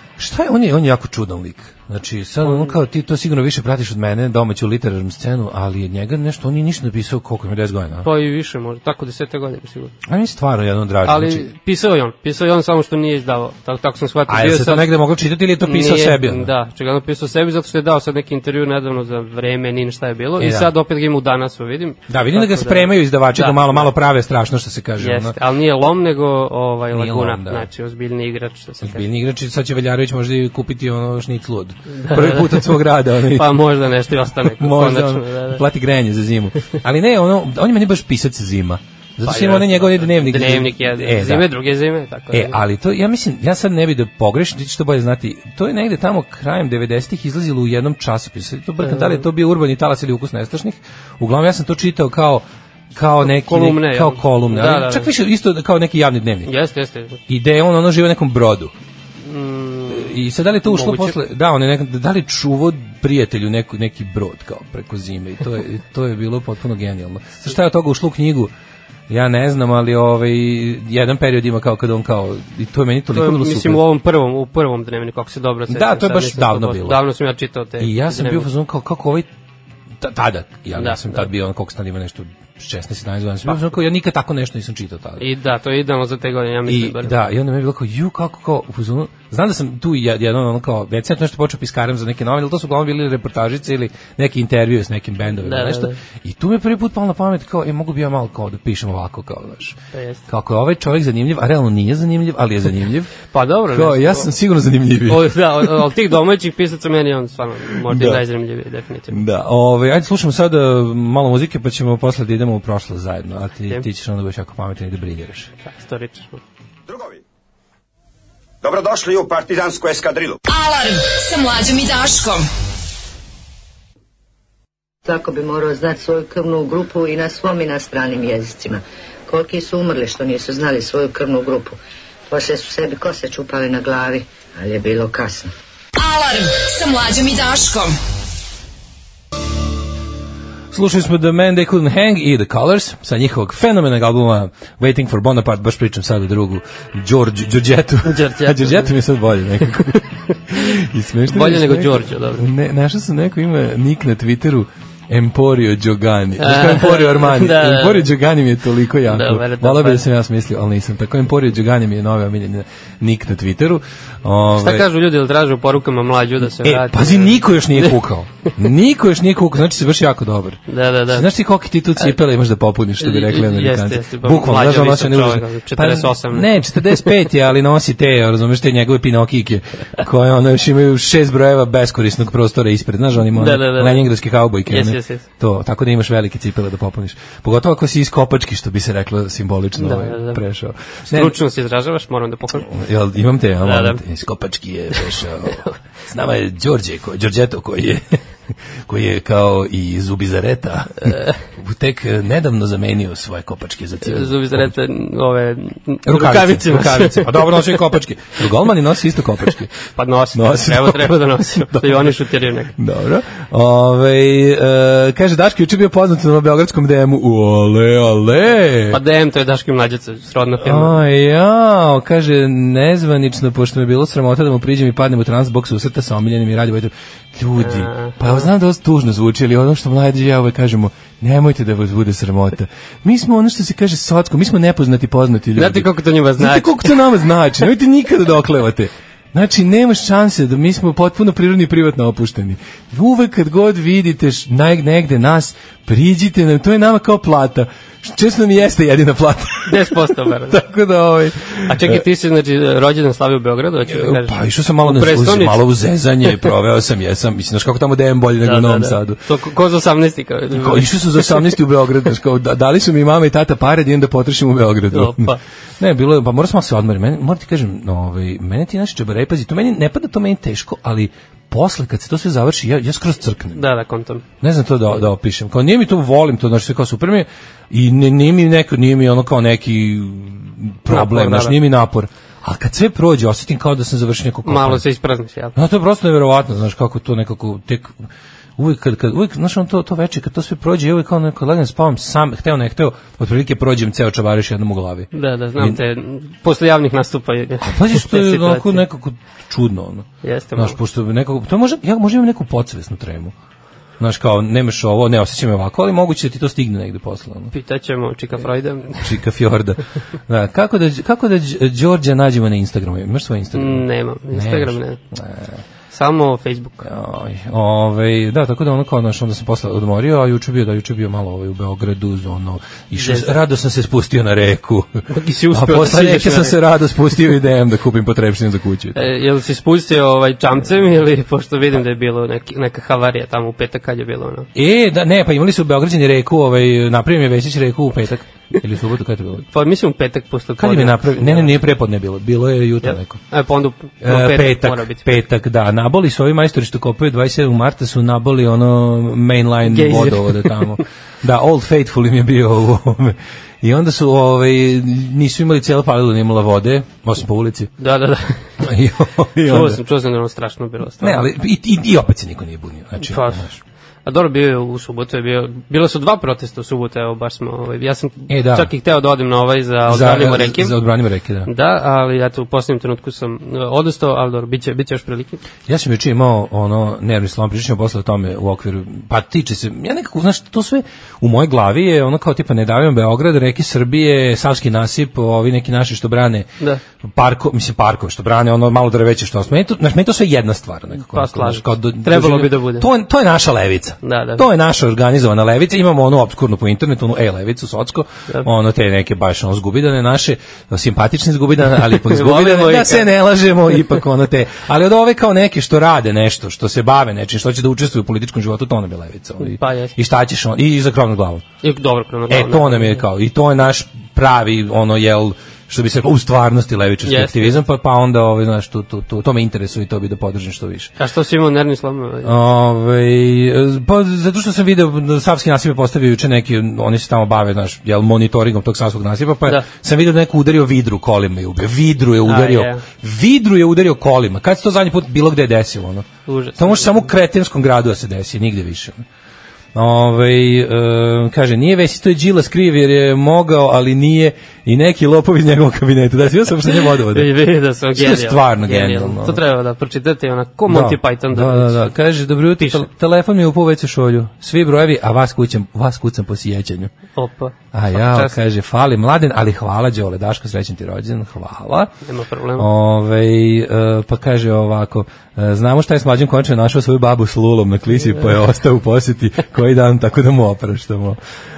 Šta je, on je, on je jako čudan lik. Znači, sad on kao ti to sigurno više pratiš od mene, domaću literarnu scenu, ali je njega nešto, on nije ništa napisao koliko ima 10 godina. Pa i više možda, tako desete godine sigurno. A mi je stvarno jedno draži. Ali znači, pisao je on, pisao je on samo što nije izdavao. Tako, tako sam shvatio. a je Bio se to sam- negde moglo čitati ili je to pisao Nije, sebi? ono? Da, čega on pisao sebi zato što je dao sad neki intervju nedavno za vreme, nin šta je bilo. I I, da. sad opet ga ima u danas, vidim. Da, vidim da ga Tako spremaju izdavači, da, Da, malo, malo prave strašno što se kaže. ono. Jeste, ali nije lom nego ovaj, Nije laguna, lom, da. znači ozbiljni igrač što se kaže. Biljni igrači, sad će Veljarović možda i kupiti ono šniclu od prvi put od svog rada. Ono, i- Pa možda nešto i ostane. možda konačno, on da, da. plati grejanje za zimu. Ali ne, ono, on je meni baš pisac zima. Pa Zato što ima onaj njegov da. onaj dnevnik. Dnevnik je, E, da. zime, druge zime, tako E, da. ali to, ja mislim, ja sad ne bi da pogrešim, ti ćeš to bolje znati, to je negde tamo krajem 90-ih izlazilo u jednom časopisu, Sad to brkam, da li je to bio urbani talas ili ukus nestašnih, uglavnom ja sam to čitao kao kao neki Kolumne, neki, kao jel? kolumne, Da, ali da, da. čak više isto kao neki javni dnevnik. Jeste, jeste. I da je on ono živo na nekom brodu. Mm. I sad da li je to ušlo posle, da, on je nekam, da li je čuvao prijatelju neku, neki brod kao preko zime i to je, to je bilo potpuno genijalno. Sa šta je od toga ušlo u knjigu? Ja ne znam, ali ovaj, jedan period ima kao kad on kao, i to je meni To toliko je, bilo mislim, super. u ovom prvom, u prvom dnevniku, kako se dobro sećam. Da, to je sad baš nisam davno 100%. bilo. Davno sam ja čitao te. I ja sam bio u dnevnike. fazonu kao kako ovaj ta- tada, ja, Da, ja sam da. Pa. tad bio on koliko sam ima nešto 16 17 godina, sam bio u fazonu kao ja nikad tako nešto nisam čitao tada. I da, to je idealno za te godine, ja mislim. I, bar. da, i onda mi je bilo kao, ju, kako, kao, u fazonu, znam da sam tu jed- jednom, ono kao, već sam nešto počeo piskarem za neke novine, ali to su uglavnom bili reportažice ili neki intervju s nekim bendovima, Da, da, nešto. da. I tu mi je prvi put palo na pamet, kao, e, mogu bi ja malo kao da pišem ovako, kao, znaš. Pa jeste. Kako je ovaj čovjek zanimljiv, a realno nije zanimljiv, ali je zanimljiv. Pa dobro. kao, mislim, ja o- sam sigurno zanimljiviji. O, da, od, od tih domaćih pisaca meni je on stvarno možda Da. i najzanimljiviji, definitivno. Da, ovaj ajde slušamo sada malo muzike pa ćemo posle da idemo u prošlo zajedno, a ti, Idem. ti ćeš onda da budeš jako pametan i da briljiraš. Da, storično. Drugovi, Dobrodošli u partizansku eskadrilu. Alarm sa mlađom i Daškom. Svako bi morao znati svoju krvnu grupu i na svom i na stranim jezicima. Koliki su umrli što nisu znali svoju krvnu grupu. Poslije su sebi kose čupali na glavi, ali je bilo kasno. Alarm sa mlađom i Daškom. Slušali smo The Man They Couldn't Hang i The Colors sa njihovog fenomenog albuma Waiting for Bonaparte, baš pričam sad o drugu Đorđ, Đorđetu. Đorđetu. A Đorđetu mi je sad bolje nekako. I smešno mi je Bolje što nego neko- Đorđe, dobro. Ne, našao sam neko ima nik na Twitteru Emporio Giogani. Znaš kao Emporio Armani. Da, da, da. Emporio Giogani mi je toliko jako. Da, mene to Volao bi da fali. sam ja smislio, ali nisam. Tako Emporio Giogani mi je nove omiljene nik na Twitteru. Ove, Šta kažu ljudi ili traže u porukama mlađu da se E, vrati? pazi, niko još nije kukao. Niko još nije kukao, znači si baš jako dobar. Da, da, da. Znaš ti koliko ti tu cipele imaš da popuniš, što bi rekli Jeste, amerikanci. jeste, pa mlađa znaš, ono visok se ne uzme- Pa, čovek, 48. ne, 45 je, ali nosi te, razumeš, te njegove pinokike, koje ono još imaju šest brojeva beskorisnog prostora ispred, znaš, oni imaju Da, one da, da, da. leningradske kaubojke. Jes, one. jes, jes. To, tako da imaš velike cipele da popuniš. Pogotovo ako si iz kopački, što bi se reklo simbolično Da, ovaj, da, da. prešao. Ne, Stručno se izražavaš, moram da pokažem. Jel, imam te, ja, Da, da. Iz Kopački je prešao. S nama je Đorđe, ko, Đorđeto koji je, koji je kao i Zubizareta tek nedavno zamenio svoje kopačke za cijelu. Zubi zarete ove Rukavice, rukavicima. rukavice. Pa dobro, nosi i kopačke. Golmani nosi isto kopačke. pa nosi, Nosi, treba, dobro. treba da nosi. Da i oni šutiraju nek. Dobro. Ove, e, kaže, Daško juče bio poznat na Beogradskom DM-u. Ole, ole. Pa DM, to je Daški mlađaca, srodna firma. A, jao, kaže, nezvanično, pošto mi je bilo sramota da mu priđem i padnem u transbox usrta sa omiljenim i radio vojtom. Ljudi, pa ja znam da ovo tužno zvuči, ali ono što mlađi i ja uvek kažemo, nemojte da vas bude sramota. Mi smo ono što se kaže socko, mi smo nepoznati poznati ljudi. Znate koliko to njima Znate znači? koliko to nama znači, nemojte nikada da oklevate. Znači, nemaš šanse da mi smo potpuno prirodni i privatno opušteni. Uvek kad god vidite š- neg- negde nas, priđite nam, to je nama kao plata. Često mi jeste jedina plata. 10% bar. Tako da ovaj A čekaj, ti si znači, rođendan slavi u Beogradu, hoću da kažeš. Pa išao sam malo U na uz, prestonicu. malo u zezanje, proveo sam, jesam, mislim, znaš kako tamo dajem bolje nego u Novom Sadu. Da, To ko, ko za 18. kao. Kao, išao sam za 18 u Beograd, znaš, kao, da, dali su mi mama i tata pare da idem da potrošim u Beogradu. Opa. Ne, bilo je, pa moram sam malo se odmori. Meni, moram ti kažem, no, ovaj, mene ti naši čabarej, pazi, to meni, ne pada to meni teško, ali posle kad se to sve završi, ja, ja skroz crknem. Da, da, kontom. Ne znam to da, da opišem. Kao nije mi to volim, to znači sve kao super mi je i ne, nije mi neko, nije mi ono kao neki problem, Napor, da, znaš, da. nije mi napor. A kad sve prođe, osetim kao da sam završio neku kopanje. Malo se isprazniš, jel? No, to je prosto neverovatno, znaš, kako to nekako tek uvek kad, kad uvek znaš on to to veče kad to sve prođe ja uvek kao nekako legnem spavam sam hteo ne hteo otprilike prođem ceo čavariš jednom u glavi Da, da, znam te. Posle javnih nastupa je... Pazi pa, što te je situacije. onako nekako čudno ono. Jeste Znaš, malo. pošto bi nekako, to može, ja možda imam neku podsvesnu tremu. Znaš, kao, nemaš ovo, ne osjećam je ovako, ali moguće da ti to stigne negde posle. Ono. Pitaćemo Čika Freuda. Čika Fjorda. Da, kako da, kako da Đ- Đorđa nađemo na Instagramu? Imaš svoj Instagram? Nemam, Instagram ne. Samo Facebook. Aj, ovaj, da, tako da ono kao naš, onda sam posle odmorio, a juče bio, da, juče bio malo ovaj, u Beogradu, uz ono, išao, Zez- rado sam se spustio na reku. I si uspeo a da posle siđeš reke na sam reku. se rado spustio i idem da kupim potrebštine za kuću. E, jel si spustio ovaj čamcem ili pošto vidim da je bilo neki, neka havarija tamo u petak kad je bilo ono. E, da, ne, pa imali su u Beograđani reku, ovaj, napravim je Vesić reku u petak, ili u subotu, kada je to bilo? Pa mislim u petak posle Kad im je napravio? Ne, ne, nije prepodne bilo, bilo je jutro Jel? neko. E, pa onda u, E, petak, petak mora petak, biti. petak, da. Naboli su ovi majstori što kopaju 27. marta su naboli ono mainline Gejzer. vodovode tamo. da, Old Faithful im je bio u ovome. I onda su, ovaj, nisu imali cijelo palilo, nije imala vode, osim po ulici. Da, da, da. I, i Čuo onda, sam, čuo sam da je ono strašno bilo. ne, Stvarno. ali i, i, i opet se niko nije bunio. Znači, Pa, znaš. a dobro bio je u subotu, je bio, bilo su dva protesta u subotu, evo baš smo, ovaj, ja sam E, da. čak i hteo da odem na ovaj za odavljamo rekim. Za odbranimo reke, da. Da, ali ja tu u poslednjem trenutku sam e, odustao, ali dobro, bit će, bit će još prilike. Ja sam juče imao ono nervni slom, pričat ćemo posle o tome u okviru, pa tiče se, ja nekako, znaš, to sve u mojoj glavi je ono kao tipa ne davimo Beograd, reke Srbije, Savski nasip, ovi neki naši što brane Da. parko, mislim parko, što brane ono malo drveće što osme, to, znaš, meni to sve jedna stvar nekako. Pa, onako, znaš, slažem se. Trebalo bi da bude. To, je- to je naša levica. Da, da. To je naša organizovana levica, imamo onu obskurnu po internetu, onu e-levicu, socko, Da. ono te neke baš ono zgubidane naše, simpatične zgubidane, ali ipak Volimo zgubidane, ih, da se da. ne lažemo, ipak ono te, ali od ove kao neke što rade nešto, što se bave nečim, što će da učestvuju u političkom životu, to nam je levica. ono, i- Pa jest. I šta ćeš on, i za krovnu glavu. I dobro, krono E, to nam je kao, i to je naš pravi, ono, jel, što bi se reklo, u stvarnosti levičarski Jeste. aktivizam, pa, pa onda, ovaj, znaš, tu, tu, tu, to me interesuje i to bi da podržim što više. A što si imao nervni slom? ovaj? Ove, pa, zato što sam video da Savski nasip je postavio juče neki, oni se tamo bave, znaš, jel, monitoringom tog Savskog nasipa, pa Da. sam video da neko udario vidru kolima i ubio. Vidru je udario. je. Vidru je udario kolima. Kad se to zadnji put bilo gde desilo, ono? Užas. To može samo u kretinskom gradu da se desi, nigde više. Ove, e, kaže, nije već to je Đilas kriv jer je mogao, ali nije i neki lopov iz njegovog kabineta. Da, svi sam što vodovoda. Vidi, vidi da sam Što je genijalno. stvarno genijalno. To treba da pročitate, ona, ko Monty Python. Da, da, da. Kaže, dobro jutro, Piše. tel- telefon mi je u poveću šolju. Svi brojevi, a vas kućam, vas kucam po sjećanju. Opa. A Svaka ja, Pa, čast. kaže, fali mladen, ali hvala, Đole, Daško, srećan ti rođen, hvala. Nema problema. Ove, pa kaže ovako, e, znamo šta je s mlađim končem našao svoju babu s lulom na klisi, pa je ostao u posjeti koji dan, tako da mu opraštamo.